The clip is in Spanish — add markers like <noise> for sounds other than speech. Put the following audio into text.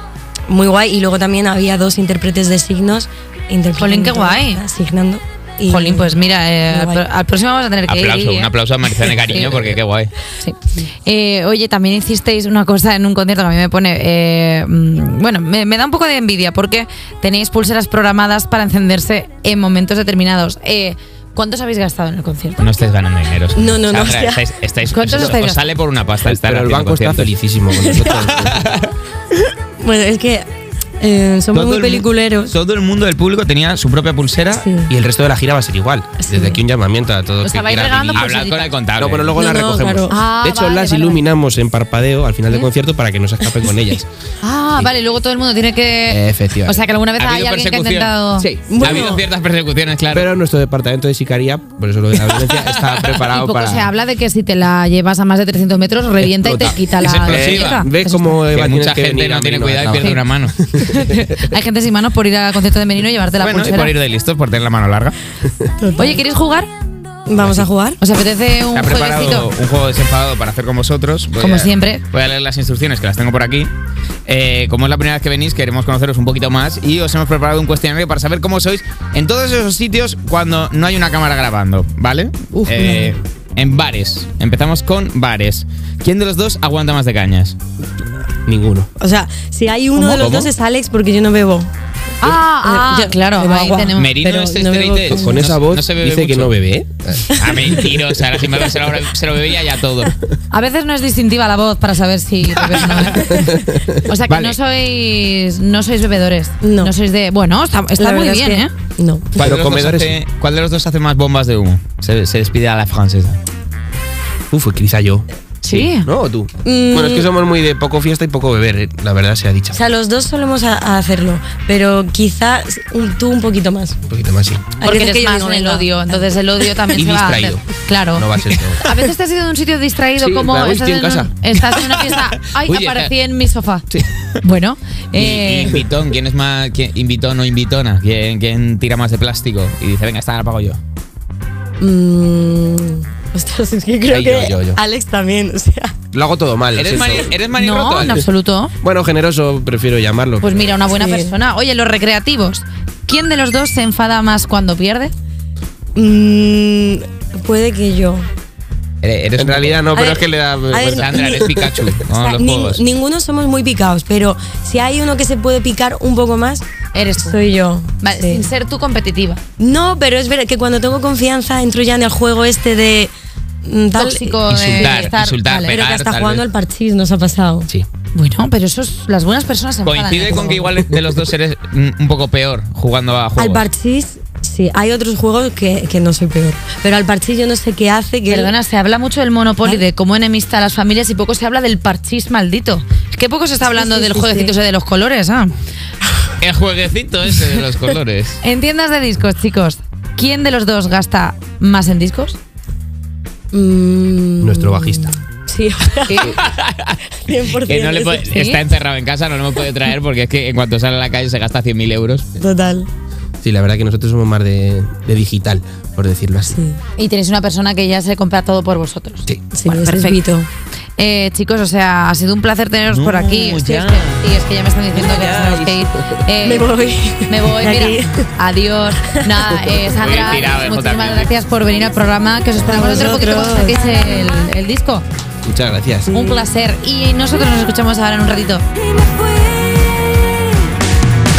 muy guay. Y luego también había dos intérpretes de signos. interpretando Jolín, qué todo, guay. Asignando. y- Jolín, pues mira, eh, Muy al, guay. pro- al próximo vamos a tener que ir. eh. Aplauso, un aplauso a Marizane Cariño, Sí. porque qué guay. Sí. Eh, oye, también hicisteis una cosa en un concierto que a mí me pone. eh, mm, bueno, me, me da un poco de envidia porque tenéis pulseras programadas para encenderse en momentos determinados. Eh, ¿Cuántos habéis gastado en el concierto? No estáis ganando dinero. No, no, no, Sandra, o sea- estáis, estáis, ¿Cuántos os- estáis os sale por una pasta. estar Pero el haciendo banco está conciertos. felicísimo <laughs> con nosotros. Bueno, es que eh, somos Todo muy el mu- peliculeros. Todo el mundo del público tenía su propia pulsera. Sí. y el resto de la gira va a ser igual. Sí. Desde aquí un llamamiento a todos Os los que estabais quieran regalando vivir. Hablad con eh. el contable. No, pero luego No, las no, recogemos. claro. Ah, de hecho, vale, las vale, ¿Eh? iluminamos en parpadeo al final del concierto para que no se escapen <laughs> con ellas. Ah, vale, luego todo el mundo tiene que. Efectivamente. O sea, que alguna vez Ha hay habido alguien que ha persecución. intentado. Ha habido ciertas persecuciones, claro. Pero nuestro departamento de sicaría, por eso lo de <laughs> la violencia, está Y preparado poco para. se habla de que si te la llevas a más de 300 metros, revienta y Explota. te quita Es la explosiva. muñeca. Ve Eso cómo Que Eva tiene mucha que gente venir a no tiene Merino cuidado y Alcázar. pierde una mano. está. <laughs> Hay gente sin manos por ir al concierto de Merino y llevarte la Bueno, y pulsera. por ir de listos, por tener la mano larga. Oye, ¿queréis jugar? Vamos a jugar. ¿Os apetece un ha preparado jueguecito? un juego desenfadado para hacer con vosotros. Voy Como a- siempre. Voy a leer las instrucciones que las tengo por aquí. Eh, como es la primera vez que venís, queremos conoceros un poquito más y os hemos preparado un cuestionario para saber cómo sois en todos esos sitios cuando no hay una cámara grabando, ¿vale? Uf, Eh, en bares. Empezamos con bares. ¿Quién de los dos aguanta más de cañas? Ninguno. O sea, si hay uno de los ¿Cómo? dos es Alex porque yo no bebo. Ah, ah Yo- claro, bebo ahí agua. tenemos. Merino pero es no straight bebo- edge. Con Pues No esa se- voz no se bebe dice que mucho. no bebé. ¿eh? Ah, mentiros. Ahora si me se lo, se lo bebería ya <laughs> todo. A veces no es distintiva la voz para saber <laughs> si bebes o no. ¿eh? O sea que Vale. no sois no sois bebedores. No. sois de. Bueno, está, está La muy verdad es bien, que ¿eh? No. ¿Cuál de, Pero los dos comedores hace, cuál de los dos hace más bombas de humo? Se, se despide a la francesa. Uf, quizá yo. Sí. Mm. ¿No? ¿O tú? Bueno, es que somos muy de poco fiesta y poco beber, eh, la verdad sea dicha. O sea, los dos solemos a, a hacerlo, pero quizá un- tú un poquito más. Un poquito más, sí. Hay Porque veces eres que yo más digo, en el venga. odio, entonces el odio también Y se va a distraído. hacer. Claro. No va a <laughs> ser todo. A veces te has ido a un sitio distraído Sí, como claro, estás estoy en en, un- casa. estás en una fiesta. Ay, Oye, aparecí en mi sofá. Sí. Bueno, Y- y eh, invitón, ¿quién es más quién, invitón o invitona? ¿Quién, quién tira más de plástico? Y dice, venga, esta la pago yo. Mm, <laughs> ostras, es que creo Ahí yo, que yo, yo. Alex también, o sea. Lo hago todo mal. lo ¿Eres, siento. mani- eres manirroto? no, en absoluto. Bueno, generoso prefiero llamarlo. Pues mira, una buena Sí. persona. Oye, los recreativos. ¿Quién de los dos se enfada más cuando pierde? mm, puede que yo. Eres- eres en un- realidad no, A pero ver, es que le da... ver, vergüenza. Sandra, eres Pikachu. <laughs> O ¿no? sea, Los nin- juegos. ninguno somos muy picados, pero si hay uno que se puede picar un poco más, Eres tú. soy yo. Vale, Sí. sin ser tú competitiva. No, pero es verdad que cuando tengo confianza entro ya en el juego este de. mm, tal- Tóxico, eh, Insultar, estar- insultar, vale. Pero que pegar, hasta tal eh. jugando vez. al parchís nos ha pasado. Sí. Bueno, pero eso es, las buenas personas se enfadan. Coincide ¿eh? con que igual de los dos eres mm, un poco peor jugando a juegos. Al parchís, sí, hay otros juegos que, que no soy peor. Pero al parchís yo no sé qué hace. Que Perdona, se habla mucho del Monopoly, Vale. de cómo enemista a las familias y poco se habla del parchís maldito. Es que poco se está hablando sí, del sí, jueguecito sí. ese de los colores, ¿ah? El jueguecito ese de los <laughs> colores. En tiendas de discos, chicos, ¿quién de los dos gasta más en <laughs> discos? Mm, Nuestro bajista. Sí, <laughs> 100%. que no le puede- sí. está encerrado en casa, no lo puede traer porque es que en cuanto sale a la calle se gasta 100.000 euros. Total. Sí, la verdad que nosotros somos más de, de digital, por decirlo así. Sí, Y tenéis una persona que ya se compra todo por vosotros. Sí. sí, Bueno, ese es perfecto. Vito. Eh, chicos, o sea, ha sido un placer teneros por aquí. Estoy- Mm, ya. y es que ya me están diciendo que nos tenemos <laughs> que ir. Eh, Me voy. Me voy, De aquí. mira. Adiós. <laughs> Nada, eh, Sandra, Muy bien tirado, eh, muchísimas también. gracias por venir al programa. Que os esperamos dentro de poquito cuando vosotros. saquéis el, el disco. Muchas gracias. Un placer. Y nosotros nos escuchamos ahora en un ratito. Y me fui.